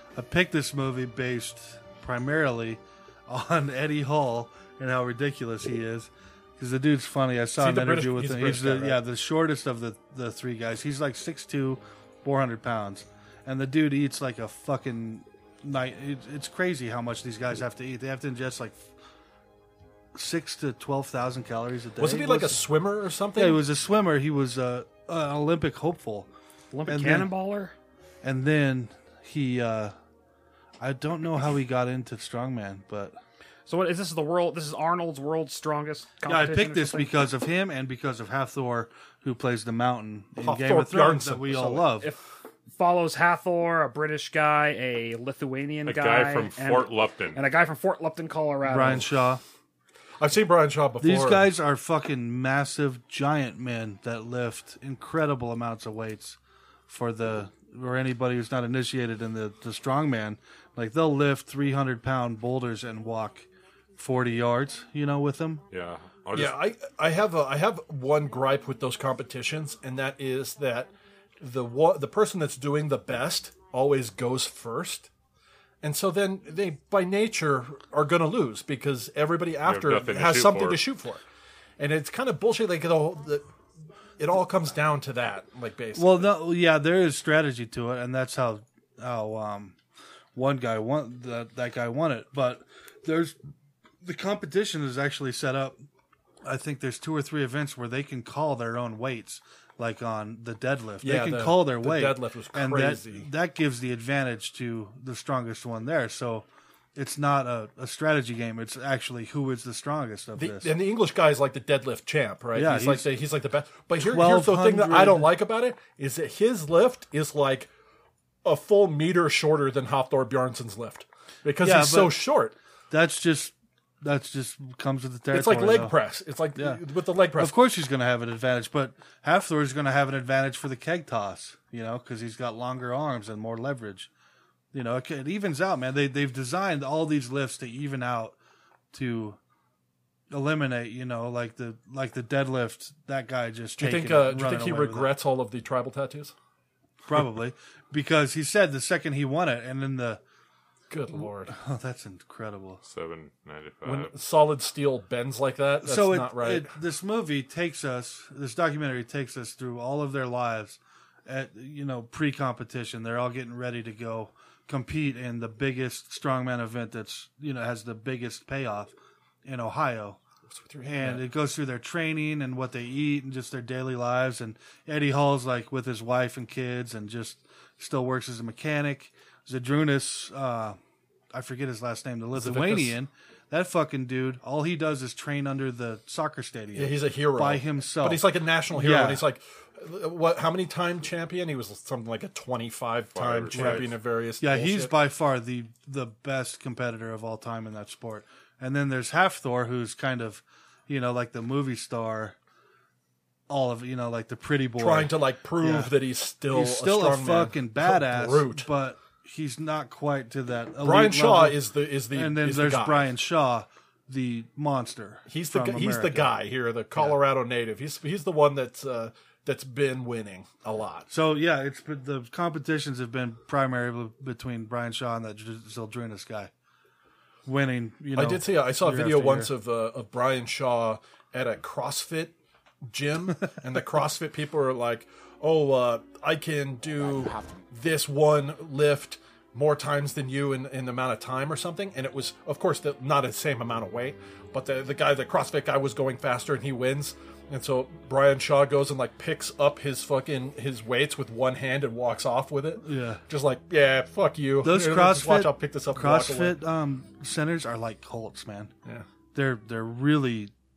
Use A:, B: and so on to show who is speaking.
A: I picked this movie based primarily on Eddie Hall and how ridiculous he is. Because the dude's funny. I saw
B: Is he
A: an
B: the
A: interview
B: British- he's
A: with
B: the
A: him. He's the,
B: British guy,
A: yeah,
B: right?
A: the shortest of the, the three guys. He's like 6'2", 400 pounds. And the dude eats like a fucking night. It, it's crazy how much these guys have to eat. They have to ingest like six to 12,000 calories a day.
B: Wasn't he like a
A: Listen-
B: swimmer or something?
A: Yeah, he was a swimmer. He was uh, an Olympic hopeful
C: Olympic
A: And then-
C: cannonballer.
A: and then he uh i don't know how he got into strongman but
C: So what is this? The world. This is Arnold's world's strongest.
A: yeah, i
C: Competition
A: picked
C: or
A: this
C: something?
A: because of him and because of hathor who plays the mountain in
C: Oh,
A: game
B: Hafthor
A: of thrones
B: Bjarnason
A: that
B: or
A: we all
B: something.
A: love
C: follows Hathor, a British guy, a Lithuanian
D: A
C: guy,
D: guy from
C: and-
D: Fort Lupton.
C: and a guy from Fort Lupton, Colorado.
A: brian shaw
B: I've seen Brian Shaw before.
A: these guys are fucking massive giant men that lift incredible amounts of weights for the or anybody who's not initiated in the, the strongman like they'll lift 300 pound boulders and walk 40 yards you know with them
D: yeah. I'll just,
B: Yeah, I I have a, I have one gripe with those competitions, and that is that the wa- the person that's doing the best always goes first, and so then they by nature are going to lose because everybody after
D: nothing to
B: has
D: shoot
B: something
D: for.
B: to shoot for, and it's kind of bullshit. Like the whole the, it all comes down to that, like basically.
A: Well, no, yeah, there is strategy to it, and that's how how um, one guy won that that guy won it. But there's the competition is actually set up. I think there's two or three events where they can call their own weights, like on the deadlift.
B: Yeah,
A: they can
B: the-
A: call their
B: the
A: weight.
B: deadlift was
A: and
B: crazy.
A: that, that gives the advantage to the strongest one there. So. It's not a, a strategy game. It's actually who is the strongest of
B: The-
A: this.
B: and the English guy is like the deadlift champ, right?
A: Yeah,
B: he's, like
A: he's-
B: the, he's like the best. But here, here's the thing that I
A: 1200
B: don't like about it is that his lift is like a full meter shorter than Hafthor Bjarnsson's lift because
A: Yeah,
B: he's so
A: but-
B: short.
A: That's just that's just comes with the territory.
B: It's like leg
A: though.
B: press. It's like
A: Yeah.
B: with the leg press.
A: Of course, he's going to have an advantage, but Hathor is going to have an advantage for the keg toss, you know, because he's got longer arms and more leverage. You know, it, it evens out, man. They they've designed all these lifts to even out to eliminate, you know, like the like the deadlift. That guy just
B: Do you
A: taking
B: think?
A: it
B: Uh,
A: and
B: do you think
A: running
B: he
A: away with it.
B: regrets all of the tribal tattoos?
A: probably because he said the second he won it, and then the
B: Good lord!
A: oh, that's incredible.
D: seven ninety five.
B: When solid steel bends like that, that's
A: so it,
B: not right.
A: it- this movie takes us, this documentary takes us through all of their lives at you know pre-competition. They're all getting ready to go compete in the biggest strongman event that's you know has the biggest payoff in Ohio. And it goes through their training and what they eat and just their daily lives. And Eddie Hall's like with his wife and kids and just still works as a mechanic. Zadrunas, uh, I forget his last name, the Lithuanian. That fucking dude, all he does is train under the soccer stadium.
B: Yeah, he's a hero
A: by himself.
B: but he's like a national hero.
A: Yeah.
B: And he's like, what? How many time champion? He was something like a twenty-five time
D: Right.
B: champion of various.
A: Yeah, he's
B: bullshit.
A: by far the the best competitor of all time in that sport. And then there's Halfthor, who's kind of, you know, like the movie star. All of you know, like the pretty boy,
B: trying to like prove
A: Yeah.
B: that he's still
A: he's still
B: a,
A: a,
B: strongman
A: fucking badass,
B: brute.
A: but he's not quite to that. elite
B: Brian Shaw
A: level.
B: is the is the
A: and then
B: is the
A: there's
B: guy.
A: Brian Shaw, the monster.
B: He's the
A: from
B: gu- he's the
A: America.
B: guy here, the Colorado native. He's he's the one that's uh, that's been winning a lot.
A: So yeah, it's been- the competitions have been primarily between Brian Shaw and that Dr- Zeldrinas guy, winning. You know,
B: I did see I saw a
A: year
B: video
A: after
B: once
A: year.
B: of uh, of Brian Shaw at a CrossFit gym, and the CrossFit people are like, "Oh, uh, I can do this one lift more times than you in, in the amount of time or something." And it was, of course, the, not the same amount of weight, but the the guy, the CrossFit guy, was going faster, and he wins. And so Brian Shaw goes and like picks up his fucking his weights with one hand and walks off with it.
A: Yeah.
B: Just like, yeah, fuck you.
A: Those
B: Here,
A: CrossFit,
B: just watch, I'll pick this up. and walk away.
A: CrossFit um, centers are like cults, man.
B: Yeah.
A: They're they're really